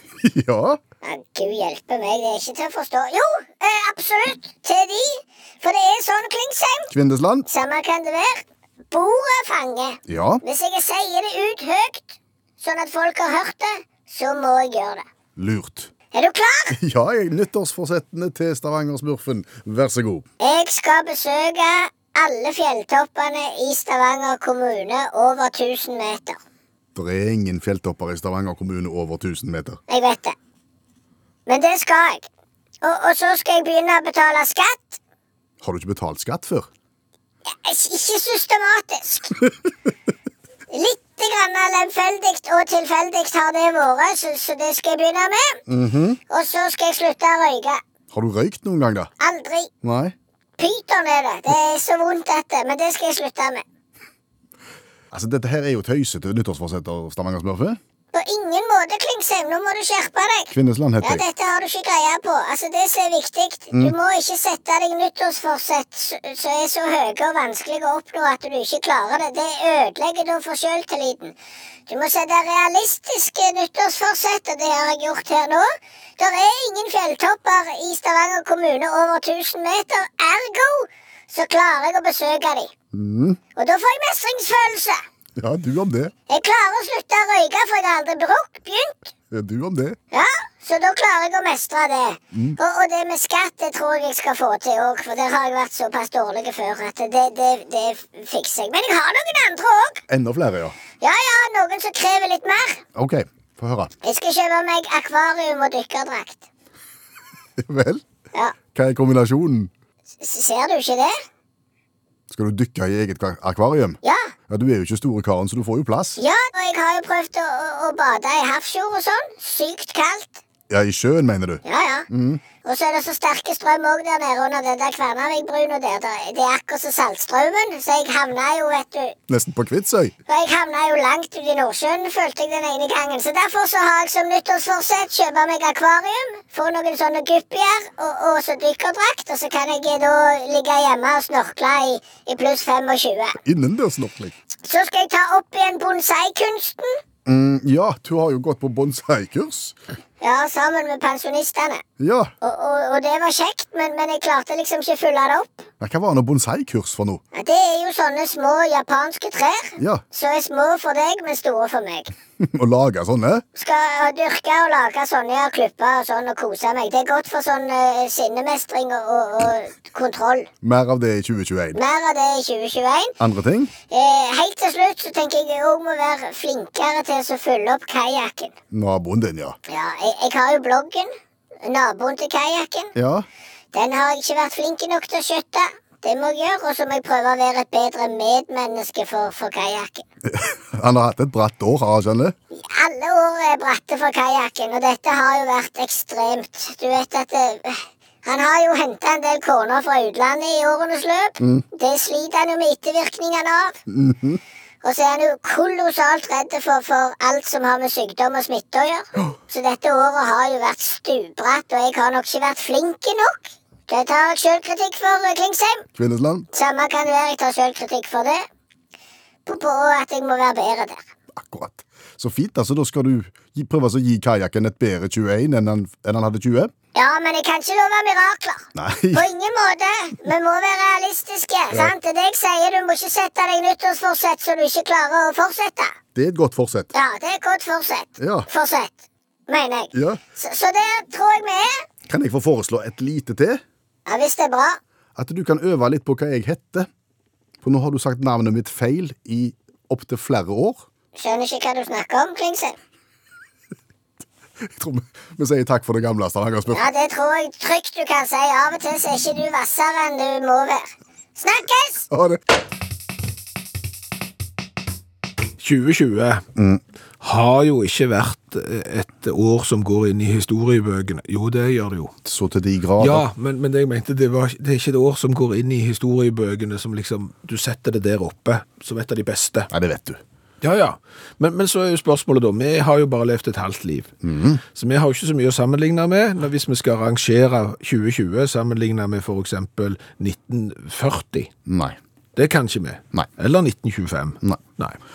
Ja. Ja, Gud hjelpe meg, det er ikke til å forstå. Jo, eh, absolutt. Til de. For det er sånn, Klingsheim. Kvindesland. Samme kan det være. Bordet fanger. Ja. Hvis jeg sier det ut høyt, sånn at folk har hørt det, så må jeg gjøre det. Lurt. Er du klar? Ja, jeg nyttårsforsettene til Stavanger-smurfen. Vær så god. Jeg skal besøke alle fjelltoppene i Stavanger kommune over 1000 meter. Det er ingen fjelltopper i Stavanger kommune over 1000 meter. Jeg vet det. Men det skal jeg. Og, og så skal jeg begynne å betale skatt. Har du ikke betalt skatt før? Ik- Ikke systematisk. Litt grann lemfeldig og tilfeldig har det vært, så, så det skal jeg begynne med. Og så skal jeg slutte å røyke. Har du røykt noen gang, da? Aldri. Nei. Pyton er det. Det er så vondt, dette. Men det skal jeg slutte med. Altså, Dette her er jo tøysete nyttårsforsetter, Stavanger-smurfe. På ingen måte, Klingsheim. Nå må du skjerpe deg. Kvinnesland Ja, heter jeg. Dette har du ikke greie på. Altså, Det som er viktig Du må ikke sette deg nyttårsforsett s- som er så høye og vanskelige å oppnå at du ikke klarer det. Det ødelegger da for sjøltilliten. Du må sette realistiske nyttårsforsett, og det har jeg gjort her nå. Det er ingen fjelltopper i Stavanger kommune over 1000 meter. Ergo så klarer jeg å besøke dem. Og da får jeg mestringsfølelse. Ja, du om det. Jeg klarer å slutte å røyke, for jeg har aldri bruk- begynt. Ja, Du om det. Ja, så da klarer jeg å mestre det. Og, og det med skatt det tror jeg jeg skal få til òg, for der har jeg vært såpass dårlig før at det, det, det fikser jeg. Men jeg har noen andre òg. Enda flere, ja. Ja, ja, noen som krever litt mer. OK, få høre. Jeg skal kjøpe meg akvarium og dykkerdrakt. Vel, Ja, hva er kombinasjonen? s- Ser du ikke det? Skal du dykke i eget akvarium? Ja. Ja, Du er jo ikke store karen, så du får jo plass. Ja, og jeg har jo prøvd å, å- å bade i havsjord og sånn. Sykt kaldt. Ja, i sjøen, mener du? Ja, ja. Og så er det så sterke strøm òg der nede under den der Kværnavikbrua der. der- Det er akkurat som Saltstraumen, så jeg havna jo, vet du, Nesten på Kvitsøy? Og jeg havna jo langt ute i Nordsjøen, følte jeg den ene gangen. Så derfor så har jeg som nyttårsforsett kjøpe meg akvarium, få noen sånne guppier og, og så dykkerdrakt, og så kan jeg eh, da ligge hjemme og snorkle i, i pluss 25. Innendørs liksom. snorkling? Så skal jeg ta opp igjen bonsai-kunsten. Mm, ja, du har jo gått på bonsai-kurs. Ja, sammen med pensjonistene. Ja. Og, og, og det var kjekt, men, men jeg klarte liksom ikke å følge det opp. ja, Hva var nå bonsai-kurs for noe? Ja, Det er jo sånne små japanske trær. Ja, Så er små for deg, men store for meg. Å lage sånne? skal dyrke og lage sånne og klippe og sånn og kose meg. Det er godt for sånn eh, sinnemestring og, og, og kontroll. Mer av det i 2021. Mer av det i 2021. Andre ting? Eh, helt til slutt så tenker jeg jeg òg må være flinkere til å fylle opp kajakken. Naboen din, ja. Ja, jeg, jeg har jo bloggen. Naboen til kajakken. Ja, Den har jeg ikke vært flink nok til å skjøtte. Det må jeg gjøre. Og så må jeg prøve å være et bedre medmenneske for, for kajakken. Han har hatt et bratt år, har han ikke han det? Alle år er bratte for kajakken, og dette har jo vært ekstremt. Du vet at det, Han har jo henta en del koner fra utlandet i årenes løp. Det sliter han jo med ettervirkningene av. Og så er han jo kolossalt redd for, for alt som har med sykdom og smitte å gjøre. Så dette året har jo vært stupbratt, og jeg har nok ikke vært flink nok. Det tar jeg sjølkritikk for, eh, Klingsheim. Kvinnesland? Samme kan det være, jeg tar sjølkritikk for det. På, på at jeg må være bedre der. Akkurat. Så fint, altså. Da skal du gi, prøve altså å gi kajakken et bedre 21 enn han, enn han hadde 20? Ja, men jeg kan ikke love mirakler. På Nei. ingen måte. Vi må være realistiske. sant? Det er det jeg sier. Du må ikke sette deg nyttårsforsett så du ikke klarer å fortsette. Det er et godt forsett. Ja, det er et godt forsett. Ja. Forsett, mener jeg. ja. Så, så der tror jeg vi er. Kan jeg få foreslå et lite til? Ja, Hvis det er bra. At du kan øve litt på hva jeg heter. For nå har du sagt navnet mitt feil i opptil flere år. Skjønner ikke hva du snakker om, Klingsheim. Jeg tror vi, vi sier takk for det gamle, Stavanger-smurfen. Ja, det tror jeg trygt du kan si. Av og til så er ikke du hvassere enn du må være. Snakkes! Ha det. 2020 Mm. har jo ikke vært eh, et år som går inn i historiebøkene. Jo, det gjør det jo. Så til de grader. Ja, men, men det jeg mente, det, var, det er ikke et år som går inn i historiebøkene som liksom Du setter det der oppe som et av de beste. Nei, det vet du. Ja, ja. Men, men så er jo spørsmålet da Vi har jo bare levd et halvt liv. Mhm. Så vi har jo ikke så mye å sammenligne med når, hvis vi skal rangere 2020 sammenlignet med f.eks. 1940. Nei. Det kan ikke vi. Nei. Eller 1925. Nei.